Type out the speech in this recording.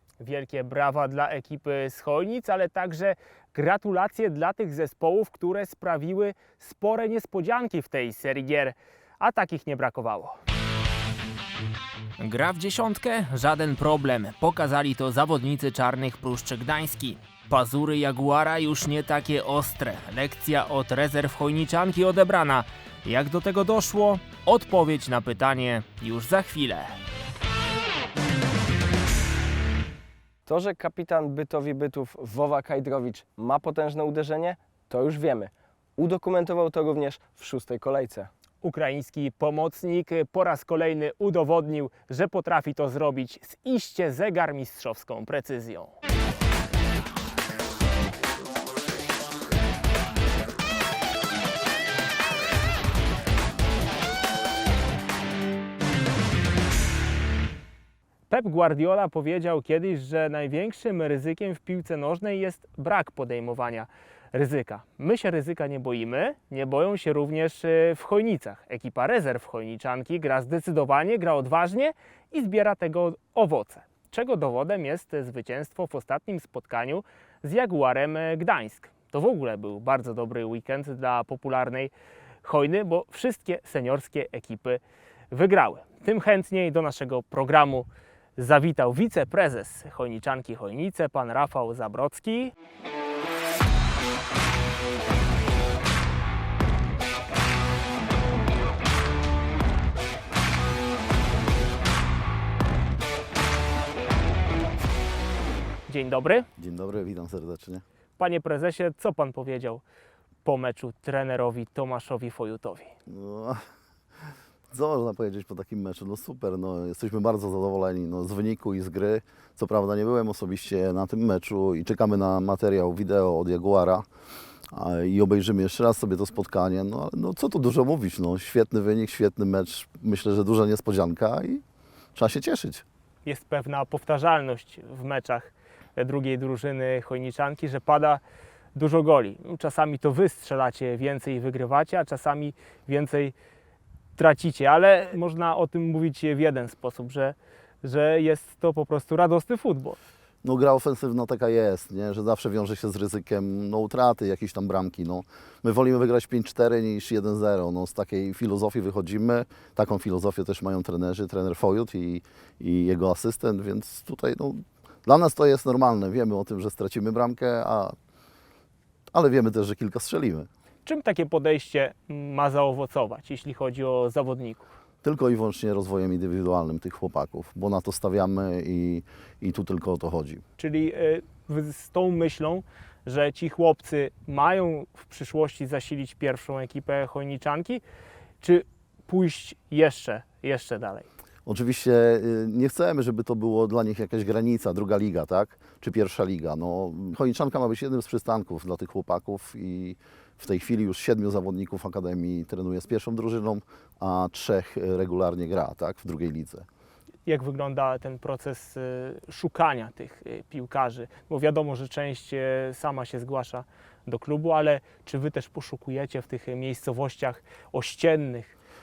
Wielkie brawa dla ekipy z Chojnic, ale także gratulacje dla tych zespołów, które sprawiły spore niespodzianki w tej serii gier, a takich nie brakowało. Gra w dziesiątkę? Żaden problem. Pokazali to zawodnicy Czarnych Pruszczy Gdański. Pazury Jaguara już nie takie ostre. Lekcja od rezerw Chojniczanki odebrana. Jak do tego doszło? Odpowiedź na pytanie już za chwilę. To, że kapitan Bytowi Bytów Wowa Kajdrowicz ma potężne uderzenie, to już wiemy. Udokumentował to również w szóstej kolejce. Ukraiński pomocnik po raz kolejny udowodnił, że potrafi to zrobić z iście zegarmistrzowską precyzją. Pep Guardiola powiedział kiedyś, że największym ryzykiem w piłce nożnej jest brak podejmowania ryzyka. My się ryzyka nie boimy, nie boją się również e, w Chojnicach. Ekipa rezerw Chojniczanki gra zdecydowanie, gra odważnie i zbiera tego owoce. Czego dowodem jest zwycięstwo w ostatnim spotkaniu z Jaguarem e, Gdańsk. To w ogóle był bardzo dobry weekend dla popularnej Chojny, bo wszystkie seniorskie ekipy wygrały. Tym chętniej do naszego programu zawitał wiceprezes Chojniczanki Chojnice, pan Rafał Zabrocki. Dzień dobry. Dzień dobry, witam serdecznie. Panie prezesie, co pan powiedział po meczu trenerowi Tomaszowi Fojutowi? No, co można powiedzieć po takim meczu? No super, no, jesteśmy bardzo zadowoleni no, z wyniku i z gry. Co prawda nie byłem osobiście na tym meczu i czekamy na materiał wideo od Jaguara i obejrzymy jeszcze raz sobie to spotkanie. No, no co tu dużo mówić, no, świetny wynik, świetny mecz. Myślę, że duża niespodzianka i trzeba się cieszyć. Jest pewna powtarzalność w meczach drugiej drużyny Chojniczanki, że pada dużo goli. Czasami to wy strzelacie więcej i wygrywacie, a czasami więcej tracicie, ale można o tym mówić w jeden sposób, że, że jest to po prostu radosny futbol. No gra ofensywna taka jest, nie? że zawsze wiąże się z ryzykiem no, utraty jakiejś tam bramki. No. My wolimy wygrać 5-4 niż 1-0. No, z takiej filozofii wychodzimy. Taką filozofię też mają trenerzy, trener Fojut i, i jego asystent, więc tutaj no, dla nas to jest normalne. Wiemy o tym, że stracimy bramkę, a, ale wiemy też, że kilka strzelimy. Czym takie podejście ma zaowocować, jeśli chodzi o zawodników? Tylko i wyłącznie rozwojem indywidualnym tych chłopaków, bo na to stawiamy i, i tu tylko o to chodzi. Czyli y, z tą myślą, że ci chłopcy mają w przyszłości zasilić pierwszą ekipę Chojniczanki, czy pójść jeszcze, jeszcze dalej? Oczywiście y, nie chcemy, żeby to było dla nich jakaś granica, druga liga, tak? Czy pierwsza liga. No, Chojniczanka ma być jednym z przystanków dla tych chłopaków i w tej chwili już siedmiu zawodników Akademii trenuje z pierwszą drużyną, a trzech y, regularnie gra, tak? W drugiej lidze. Jak wygląda ten proces y, szukania tych piłkarzy? Bo wiadomo, że część sama się zgłasza do klubu, ale czy wy też poszukujecie w tych miejscowościach ościennych?